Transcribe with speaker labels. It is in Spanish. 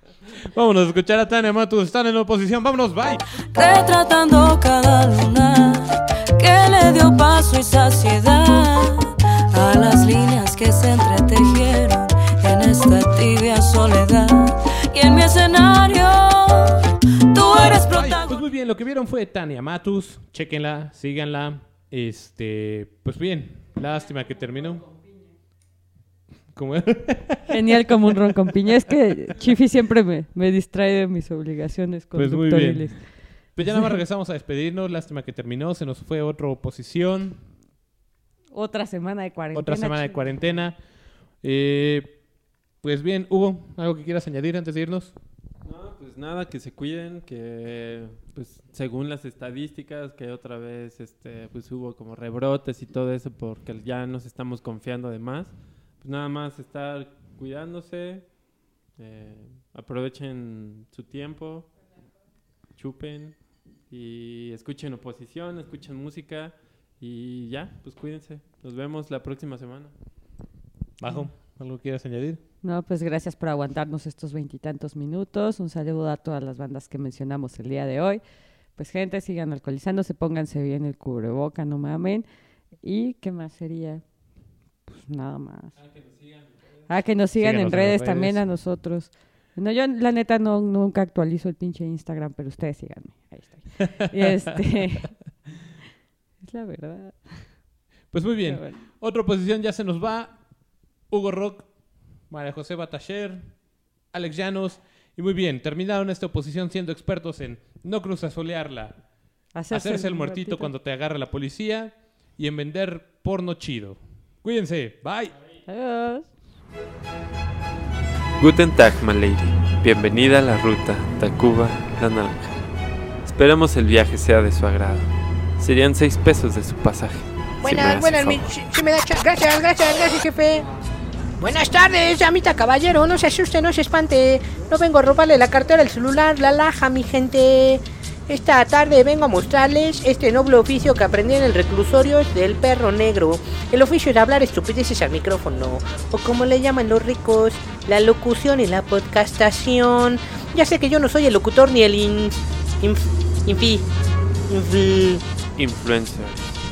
Speaker 1: Vámonos a escuchar a Tania Matus. Están en oposición. Vámonos, bye.
Speaker 2: retratando cada luna que le dio paso y saciedad a las líneas que se entretejieron en esta tibia soledad. Y en mi escenario, tú eres
Speaker 1: pues
Speaker 2: protagonista.
Speaker 1: muy bien, lo que vieron fue Tania Matus. Chequenla, síganla. Este, pues bien, lástima que terminó.
Speaker 3: Genial como un ron con piña. Es que Chifi siempre me, me distrae de mis obligaciones
Speaker 1: Pues muy
Speaker 3: conductoriles.
Speaker 1: Pues ya nada más regresamos a despedirnos. Lástima que terminó. Se nos fue otra oposición.
Speaker 3: Otra semana de cuarentena.
Speaker 1: Otra semana de cuarentena. Eh, pues bien, Hugo, ¿algo que quieras añadir antes de irnos?
Speaker 4: No, pues nada, que se cuiden, que pues según las estadísticas que otra vez este pues hubo como rebrotes y todo eso porque ya nos estamos confiando de más. Pues nada más estar cuidándose, eh, aprovechen su tiempo, chupen y escuchen oposición, escuchen música y ya, pues cuídense. Nos vemos la próxima semana.
Speaker 1: Bajo, ¿algo quieras añadir?
Speaker 3: No, pues gracias por aguantarnos estos veintitantos minutos. Un saludo a todas las bandas que mencionamos el día de hoy. Pues gente, sigan alcoholizándose, pónganse bien el cubreboca, no mamen. ¿Y qué más sería? Pues nada más. Ah, que nos sigan en
Speaker 1: en
Speaker 3: redes
Speaker 1: las
Speaker 3: también
Speaker 1: redes.
Speaker 3: a nosotros. No, yo la neta no, nunca actualizo el pinche Instagram, pero ustedes síganme. Ahí estoy. Y este... es la verdad.
Speaker 1: Pues muy bien.
Speaker 3: Bueno.
Speaker 1: Otra oposición ya se nos va. Hugo Rock, María José Batacher, Alex Llanos. Y muy bien, terminaron esta oposición siendo expertos en no cruzazolearla, hacerse, el muertito cuando te agarra la policía y en vender porno chido. Cuídense, bye.
Speaker 3: Adiós.
Speaker 4: Guten Tag, my lady. Bienvenida a la ruta Tacuba La Naranja. Esperamos el viaje sea de su agrado. Serían seis pesos de su pasaje. si
Speaker 5: Buenas,
Speaker 4: hace
Speaker 5: buenas, mi- si, si me da Gracias, gracias, gracias, jefe. Buenas tardes, amita caballero. No se asuste, no se espante. No vengo a robarle la cartera, el celular, la laja, mi gente. Esta tarde vengo a mostrarles este noble oficio que aprendí en el reclusorio del perro negro. El oficio de hablar estupideces al micrófono, o como le llaman los ricos, la locución y la podcastación. Ya sé que yo no soy el locutor ni el in, inf- infi, infi-
Speaker 4: Influencer.